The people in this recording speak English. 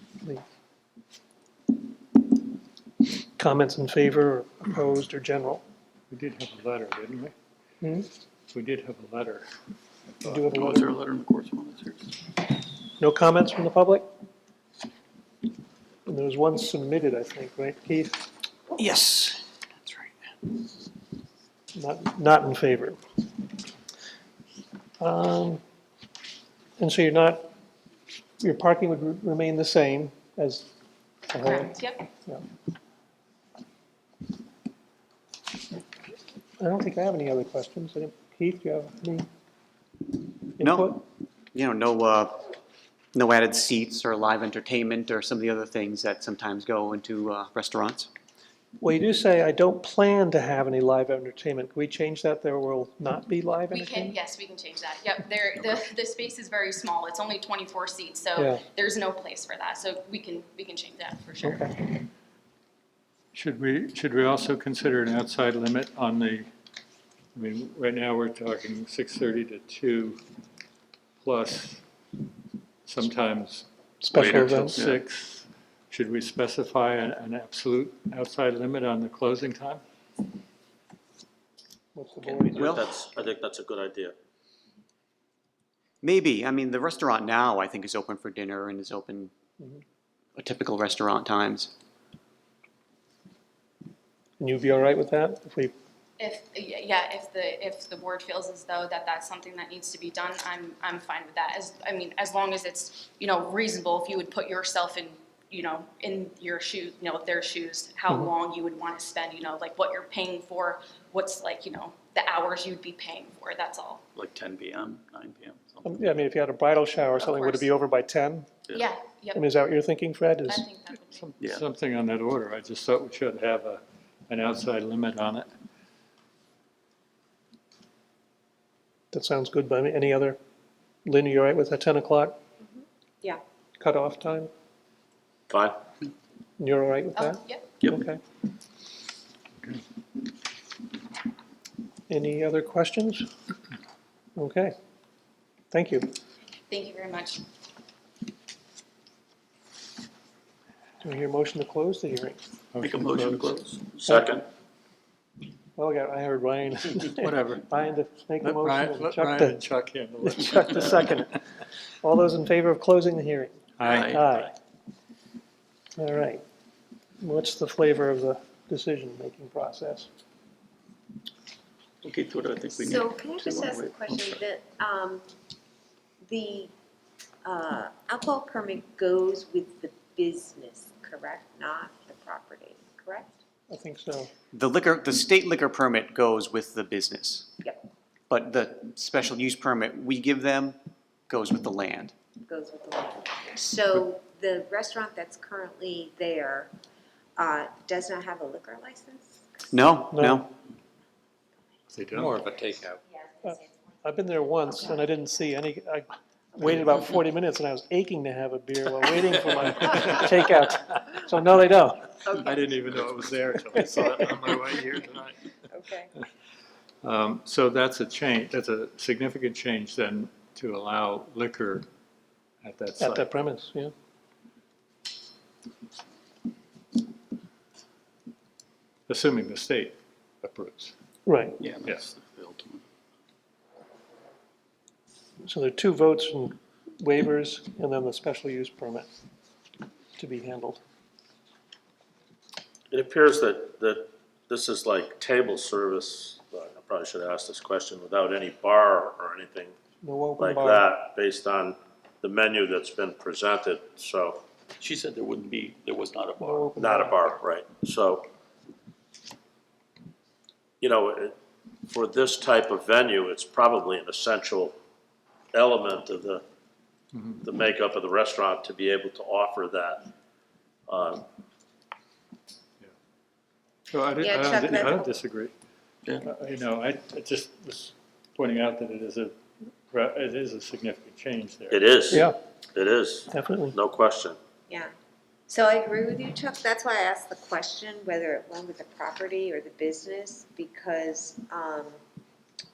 please. Comments in favor, or opposed, or general? We did have a letter, didn't we? Hmm? We did have a letter. Do you have a Oh, is letter? there a letter in the correspondence here? No comments from the public? And there was one submitted, I think, right, Keith? Yes, that's right. Not, not in favor. Um, And so you're not, your parking would re- remain the same as the whole? Correct, yep. I don't think I have any other questions. Any- Keith, do you have any? No. input? you know, no, uh, no added seats or live entertainment or some of the other things that sometimes go into, uh, restaurants. Well, you do say, I don't plan to have any live entertainment. Can we change that? There will not be live We can, entertainment? yes, we can change that. Yep, there, the, the space is very small. It's only twenty-four seats, Yeah. so there's no place for that. So we can, we can change that for sure. Okay. Should we, should we also consider an outside limit on the, I mean, right now we're talking 6:30 to 2 plus sometimes Special later till events. 6. Should we specify an, an absolute outside limit on the closing time? What's the Okay, board? Well- That's, I think that's a good idea. Maybe, I mean, the restaurant now, I think, is open for dinner and is open a typical restaurant times. And you'd be all right with that? If we, If, yeah, if the, if the board feels as though that that's something that needs to be done, I'm, I'm fine with that. As, I mean, as long as it's, you know, reasonable, if you would put yourself in, you know, in your shoes, you know, their shoes, how Mm-hmm. long you would want to spend, you know, like what you're paying for, what's like, you know, the hours you'd be paying for, that's all. Like ten PM, nine PM, I something. mean, if you had a bridal shower or Of something, would it course. be over by 10? Yeah. Yeah, I yep, mean, is that what you're thinking, Fred? I Is, think that would be. Some- Yeah. Something on that order. I just thought we should have a, an outside limit on it. that sounds good by me. Any other? Lynn, are you all right with a 10 o'clock Yeah. cutoff time? Fine. You're all right with that? Oh, yep. Yep. Okay. Any other questions? Okay, thank you. Thank you very much. Do we hear a motion to close the hearing? Make a motion to close. Second? Well, yeah, I heard Ryan, Whatever. Ryan to make a Let motion, Ryan, and let Chuck Ryan and to, Chuck handle it. Chuck to second it. All those in favor of closing the hearing? Aye. Aye. All right. What's the flavor of the decision-making process? Okay, Tora, I think we need. So can I to just wanna ask a wait. question that, um, the, uh, alcohol permit goes with the business, correct? Not the property, correct? I think so. The liquor, the state liquor permit goes with the business. Yep. But the special use permit we give them goes with the land. Goes with the land. So the restaurant that's currently there, uh, does not have a liquor license? No, No. no, They don't. More of a takeout. I've been there once and I didn't see any, I waited about forty minutes and I was aching to have a beer while waiting for my takeout. So no, they don't. I didn't even know it was there until I saw it on my way here tonight. Oh. Okay. Um, So that's a change, that's a significant change then to allow liquor at that At that site. premise, yeah. Assuming the state approves. Right. Yeah, that's the field. So there are two votes and waivers and then the special use permit to be handled. It appears that, that this is like table service, but I probably should ask this question, without any bar or anything No open like bar. that, based on the menu that's been presented, so, She said there wouldn't be, there was not a No bar. open not a bar, right, so. You know, it- for this type of venue, it's probably an essential element of the, Mm-hmm. the makeup of the restaurant to be able to offer that. Uh, So I did- Yeah, I Chuck, don't, I that- don't disagree. Yeah. Uh, You know, I I just was pointing out that it is a, it is a significant change there. It is. Yeah, It is, definitely. no question. Yeah. So I agree with you, Chuck. That's why I asked the question, whether it went with the property or the business, because, um,